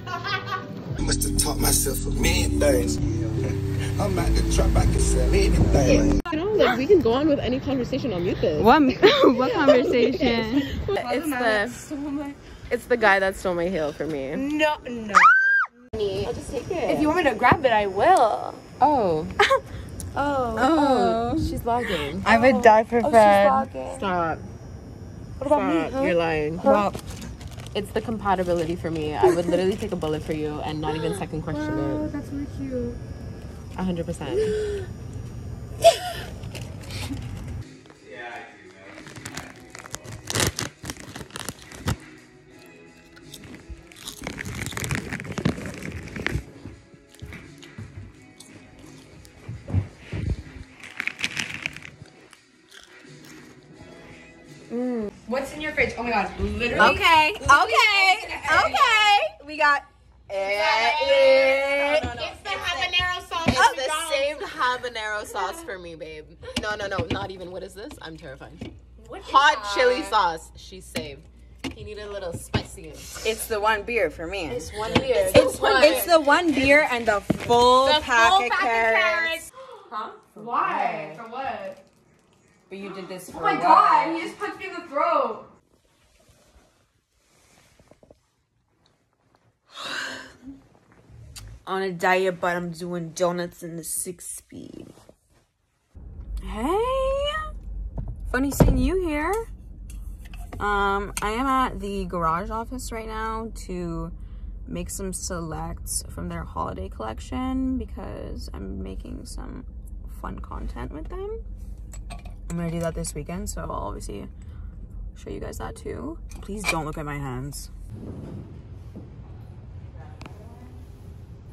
Must have taught myself a million things. I'm at the trap, I can sell anything. You know, like we can go on with any conversation. I'll mute this. What, what conversation? It's the it's the guy that stole my heel for me. No, no. I'll just take it. If you want me to grab it, I will. oh oh, oh. oh she's logging. I would die for oh, Fred. Stop. What about Stop, me? Huh? You're lying. Huh? Well, it's the compatibility for me. I would literally take a bullet for you and not even second question wow, it. That's really cute. 100%. Mm. What's in your fridge? Oh my god, literally. Okay, literally okay, okay. We got it. It's the habanero sauce. It's oh, the same habanero sauce for me, babe. No, no, no, not even. What is this? I'm terrified. What Hot chili sauce. She's saved. You need a little spicy. It's the one beer for me. It's one beer. It's, it's one. It's the one beer and the full the pack, full of, pack of carrots. Huh? Why? For what? But you did this for Oh my god, he just punched me in the throat. on a diet, but I'm doing donuts in the six speed. Hey, funny seeing you here. Um, I am at the garage office right now to make some selects from their holiday collection because I'm making some fun content with them. I'm gonna do that this weekend, so I'll obviously show you guys that too. Please don't look at my hands.